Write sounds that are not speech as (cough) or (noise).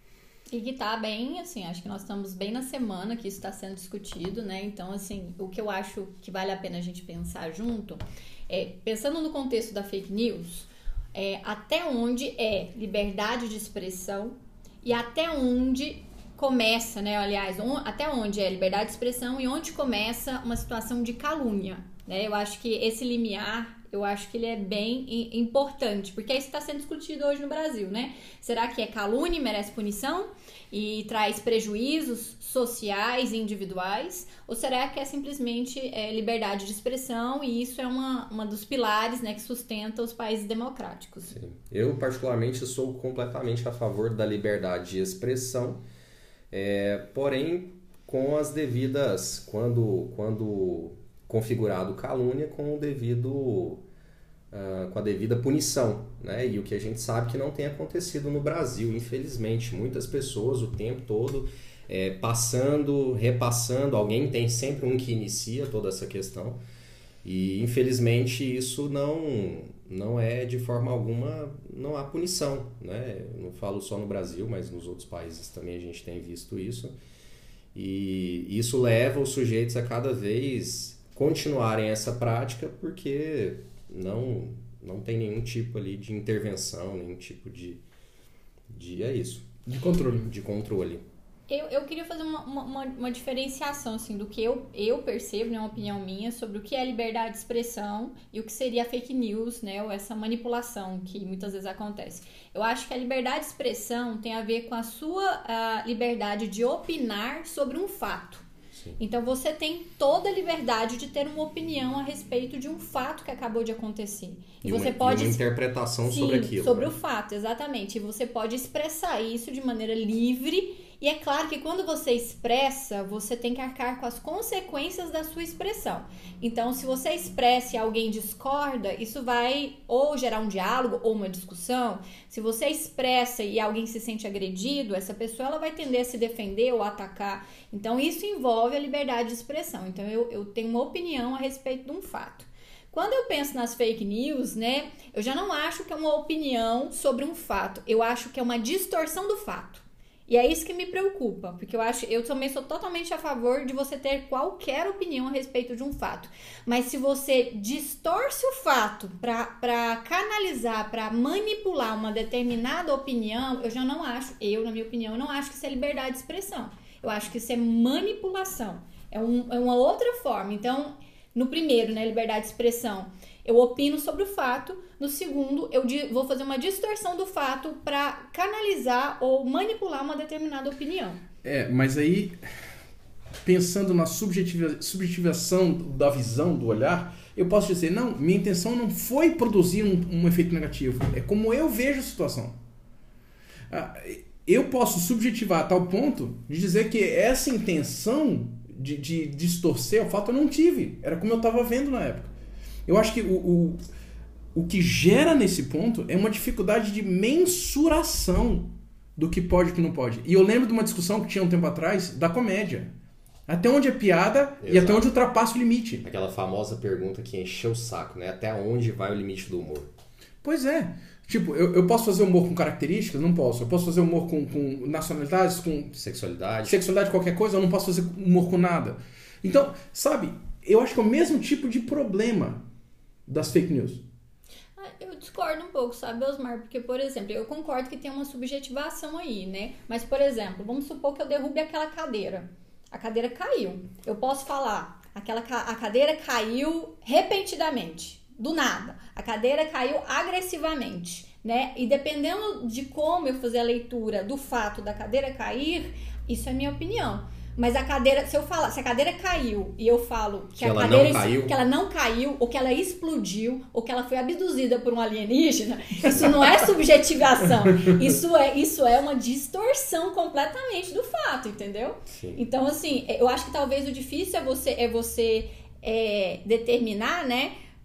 E que tá bem, assim, acho que nós estamos bem na semana que isso está sendo discutido, né? Então, assim, o que eu acho que vale a pena a gente pensar junto é, pensando no contexto da fake news, é, até onde é liberdade de expressão e até onde começa, né? Aliás, on, até onde é liberdade de expressão e onde começa uma situação de calúnia, né? Eu acho que esse limiar eu acho que ele é bem importante, porque isso está sendo discutido hoje no Brasil, né? Será que é calúnia e merece punição e traz prejuízos sociais e individuais? Ou será que é simplesmente é, liberdade de expressão e isso é uma, uma dos pilares né, que sustenta os países democráticos? Sim. Eu, particularmente, sou completamente a favor da liberdade de expressão é, porém, com as devidas, quando, quando configurado calúnia, com o devido, uh, com a devida punição, né? E o que a gente sabe que não tem acontecido no Brasil, infelizmente, muitas pessoas o tempo todo é, passando, repassando, alguém tem sempre um que inicia toda essa questão. E infelizmente isso não não é de forma alguma, não há punição, né? Não falo só no Brasil, mas nos outros países também a gente tem visto isso. E isso leva os sujeitos a cada vez continuarem essa prática porque não não tem nenhum tipo ali de intervenção, nenhum tipo de de é isso, de controle, de controle. Eu, eu queria fazer uma, uma, uma, diferenciação assim, do que eu, eu percebo, né, uma opinião minha, sobre o que é liberdade de expressão e o que seria fake news, né, ou essa manipulação que muitas vezes acontece. Eu acho que a liberdade de expressão tem a ver com a sua a liberdade de opinar sobre um fato. Sim. Então você tem toda a liberdade de ter uma opinião a respeito de um fato que acabou de acontecer. E, e você uma, pode e uma interpretação sim, sobre aquilo. Sobre né? o fato, exatamente. E você pode expressar isso de maneira livre e é claro que quando você expressa, você tem que arcar com as consequências da sua expressão. Então, se você expressa e alguém discorda, isso vai ou gerar um diálogo ou uma discussão. Se você expressa e alguém se sente agredido, essa pessoa ela vai tender a se defender ou atacar. Então, isso envolve a liberdade de expressão. Então, eu, eu tenho uma opinião a respeito de um fato. Quando eu penso nas fake news, né, eu já não acho que é uma opinião sobre um fato. Eu acho que é uma distorção do fato. E é isso que me preocupa, porque eu acho, eu também sou totalmente a favor de você ter qualquer opinião a respeito de um fato. Mas se você distorce o fato para canalizar, para manipular uma determinada opinião, eu já não acho, eu, na minha opinião, não acho que isso é liberdade de expressão. Eu acho que isso é manipulação. É, um, é uma outra forma. Então, no primeiro, né, liberdade de expressão, eu opino sobre o fato. No segundo, eu vou fazer uma distorção do fato para canalizar ou manipular uma determinada opinião. É, mas aí, pensando na subjetiva, subjetivação da visão, do olhar, eu posso dizer, não, minha intenção não foi produzir um, um efeito negativo. É como eu vejo a situação. Ah, eu posso subjetivar a tal ponto de dizer que essa intenção de, de distorcer o fato eu não tive. Era como eu estava vendo na época. Eu acho que o, o, o que gera nesse ponto é uma dificuldade de mensuração do que pode e que não pode. E eu lembro de uma discussão que tinha um tempo atrás da comédia. Até onde é piada Exato. e até onde ultrapassa o limite. Aquela famosa pergunta que encheu o saco, né? Até onde vai o limite do humor? Pois é. Tipo, eu, eu posso fazer humor com características? Não posso. Eu posso fazer humor com, com nacionalidades, com. Sexualidade. Sexualidade, qualquer coisa, eu não posso fazer humor com nada. Então, sabe, eu acho que é o mesmo tipo de problema das fake news. Ah, eu discordo um pouco, sabe, Osmar? Porque, por exemplo, eu concordo que tem uma subjetivação aí, né? Mas, por exemplo, vamos supor que eu derrube aquela cadeira. A cadeira caiu. Eu posso falar, aquela a cadeira caiu repentinamente, do nada. A cadeira caiu agressivamente, né? E dependendo de como eu fazer a leitura do fato da cadeira cair, isso é minha opinião. Mas a cadeira, se eu falar, se a cadeira caiu e eu falo que, que a cadeira que ela não caiu, ou que ela explodiu, ou que ela foi abduzida por um alienígena, isso não é subjetivação. (laughs) Isso é, isso é uma distorção completamente do fato, entendeu? Sim. Então, assim, eu acho que talvez o difícil é você, é você é, determinar, né?